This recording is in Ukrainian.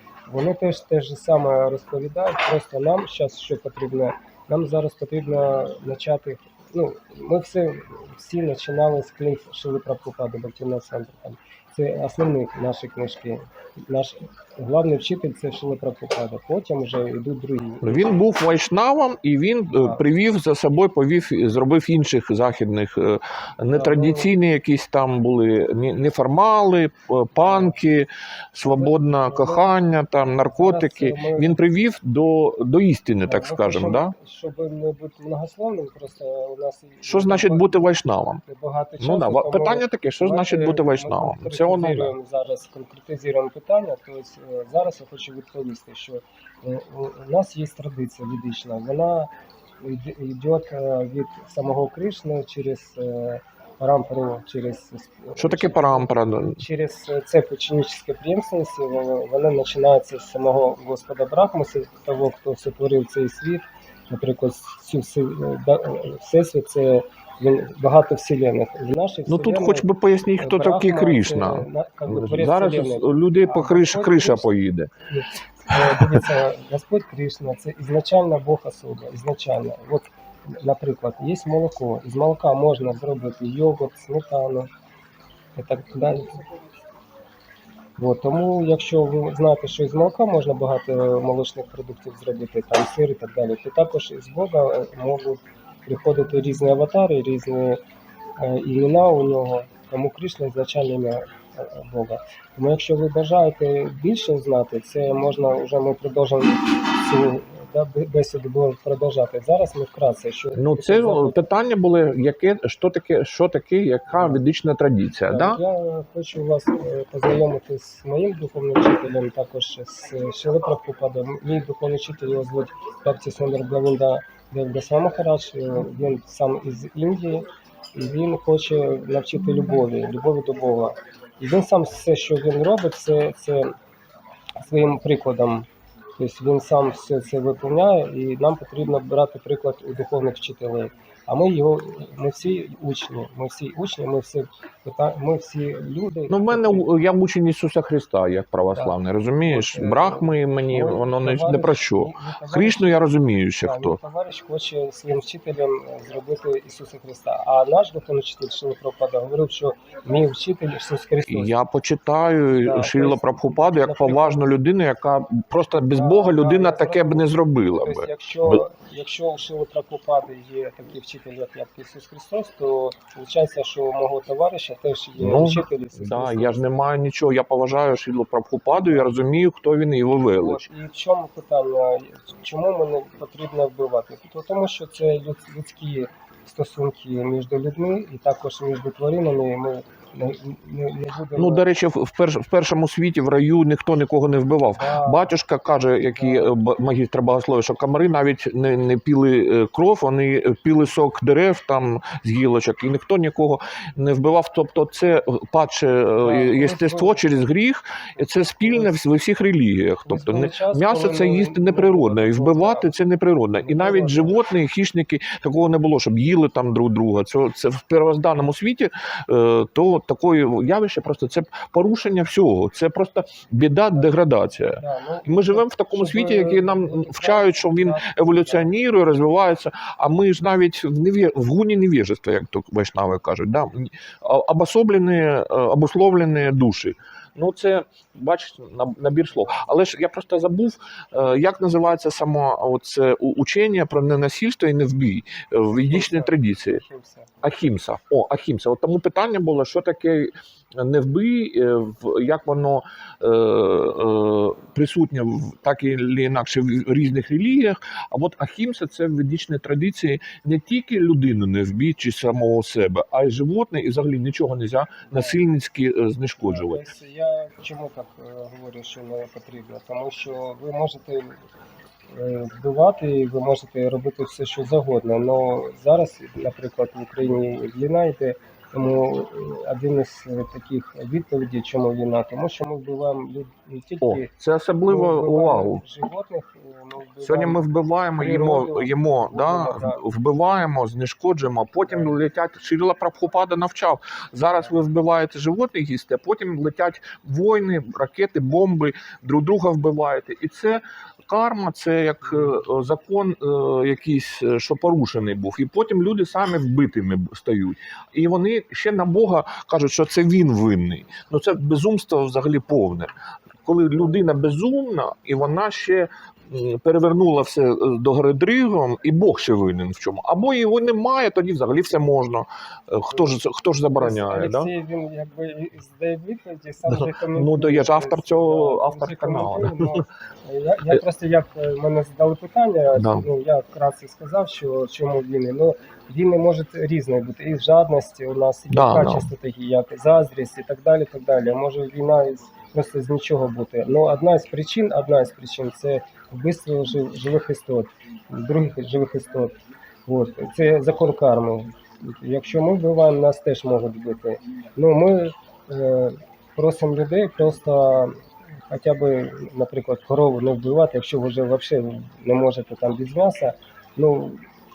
Вони теж те ж саме розповідають. Просто нам зараз що потрібно? Нам зараз потрібно почати. Ну, ми все всі починали з книг Шили Прабхупади, Бактівна Центр. Це основні наші книжки. Наш головний вчитель це Шили Прабхупада. Потім вже йдуть другі. Він був вайшнавом і він е, Так. привів за собою, повів, зробив інших західних е, нетрадиційні, якісь там були неформали, е, панки, свободне Ну, кохання, там наркотики. Він привів до, до істини, так скажемо. Да? Щоб не бути многословним, просто у нас Що значить бути вайшнавом? Ну да, питання таке, що значить бути вайшнавом? Це. Конкретизуємо зараз конкретизуємо питання. Тобто е, зараз я хочу відповісти, що е, у у нас є традиція ведична. Вона йде е, від самого Кришни через е, парампору через Що таке парампора? через ученической преемственности, вона вона починається з самого Господа Брахми, того, хто сотворив цей світ. Наприклад, всесвіт це він багато вселених. В нашій Ну тут хоч би поясніть, хто Брахма такий Кришна. на- как бы творец Зараз вселенной. людей по криш, Господь криша Кришна. поїде. Е, Дивіться, Господь Кришна це ізначально Бог особа. Ізначально. От, наприклад, є молоко. Із молока можна зробити йогурт, сметану і так далі. От, тому, якщо ви знаєте, що із молока можна багато молочних продуктів зробити, там сир і так далі, то також із Бога е, можуть приходити різні аватари, різні е, імена у нього. Тому Кришна ізначально ім'я е, Бога. Тому якщо ви бажаєте більше знати, це можна вже ми продовжимо цю да, бесіду будемо продовжати. Зараз ми вкратце, що Ну це питання були, яке що таке, що таке, яка ведична традиція, Так, да? Я хочу вас е, познайомити з моїм духовним вчителем, також з Шили Прабхупадом. Мій духовний вчитель його звуть Бабці Сундер Блавінда Девдаса Махарадж. Е, Він сам із Індії, і він хоче навчити любові, любові до Бога. І він сам все, що він робить, це, це своїм прикладом. Тобто він сам все це виповняє, і нам потрібно брати приклад у духовних вчителів. А ми його, ми всі учні, ми всі учні, ми всі ми всі люди. Ну, в мене я учень Ісуса Христа, як православний, розумієш? От, е, Брахми мені Мой воно не, не про що. мій- товариш- я розумію ще Так, хто. Мій товариш хоче своїм вчителем е, зробити Ісуса Христа. А наш духовний вчитель Шила Прабхупада говорив, що мій вчитель Ісус Христос. Я почитаю Шріла тобто, Прабхупаду як поважну людину, яка просто без Бога людина таке б не зробила Тобто, би. якщо, якщо у Шили Прабхупади є такий вчитель, як, як Ісус Христос, то виходить, що у мого товариша теж є Ну, вчитель Ісус Да, Христос. я ж не маю нічого. Я поважаю Шрілу Прабхупаду, я розумію, хто він і його велич. І в чому питання? Чому мене потрібно вбивати? То- Тому що це людські стосунки між людьми і також між тваринами. Ми не, не. Ну, до речі, в, перш, в першому світі в раю ніхто нікого не вбивав. Да, Батюшка каже, який е, магістр богослов'я, що комари навіть не, не піли е, кров, вони е, піли сок дерев там з гілочок, і ніхто нікого не вбивав. Тобто, це падше е, єстество через гріх, це спільне в, усіх релігіях. Тобто, не, м'ясо це їсти неприродне, і вбивати це неприродно. І навіть животні, хищники такого не було, щоб їли там друг друга. Це, це в первозданному світі, то такої явище просто це порушення всього. Це просто біда, деградація. Ну, І ми живемо в такому світі, який нам вчають, що він еволюціонірує, еволюціонує, розвивається. А ми ж навіть в неві... в гуні невіжества, як то вайшнави кажуть, да? Обособлені, е, обусловлені душі. Ну, це бачиш на- набір слов. Але ж я просто забув, е, як називається само оце учення про ненасильство і невбій е, в ведичній традиції. Ахімса. О, Ахімса. От тому питання було, що таке не вбий, е, в- як воно е, е, присутнє в так і інакше в різних релігіях. А от Ахімса це в ведичній традиції не тільки людину не вбій чи самого себе, а й животне, і взагалі нічого не можна насильницьки знешкоджувати. Я чому так говорю, що не потрібно? Тому що ви можете е, вбивати, і ви можете робити все, що завгодно. Але зараз, наприклад, в Україні війна йде. Тому е, один із е, таких відповідей, чому війна, тому що ми вбиваємо люд не тільки О, це особливо ми увагу. животних, е, ми вбиваємо Сьогодні ми вбиваємо, їмо, природу, їмо да, вбиваємо, знешкоджуємо, потім Так. летять. Ширила Прабхупада навчав. Зараз ви вбиваєте животних їсти, а потім летять війни, ракети, бомби, друг друга вбиваєте. І це карма, це як е, закон е, якийсь, е, що порушений був. І потім люди самі вбитими стають. І вони ще на Бога кажуть, що це він винний. Ну це безумство взагалі повне. Коли людина безумна, і вона ще перевернула все е, до гори дригом, і Бог ще винен в чому. Або його немає, тоді взагалі все можна. Е, Хто ж хто ж забороняє? Да? Він якби і здає відповіді, сам Да. же коментує. Ну, то я ж автор Тобто, цього- да, автор каналу. ну, Я, я просто як е, мене задали питання, Да. ну я вкратце сказав, що чому війни. Ну війни можуть різні бути. І жадності у нас є Да, да. качества такі, як заздрість і так далі. Так далі. Може війна із просто з нічого бути. Ну одна з причин, одна із причин це вбивство жив- живих істот, других живих істот. От це закон карми. Якщо ми вбиваємо, нас теж можуть бити. Ну ми е, просимо людей просто хоча б, наприклад, корову не вбивати, якщо ви вже взагалі не можете там без м'яса. Ну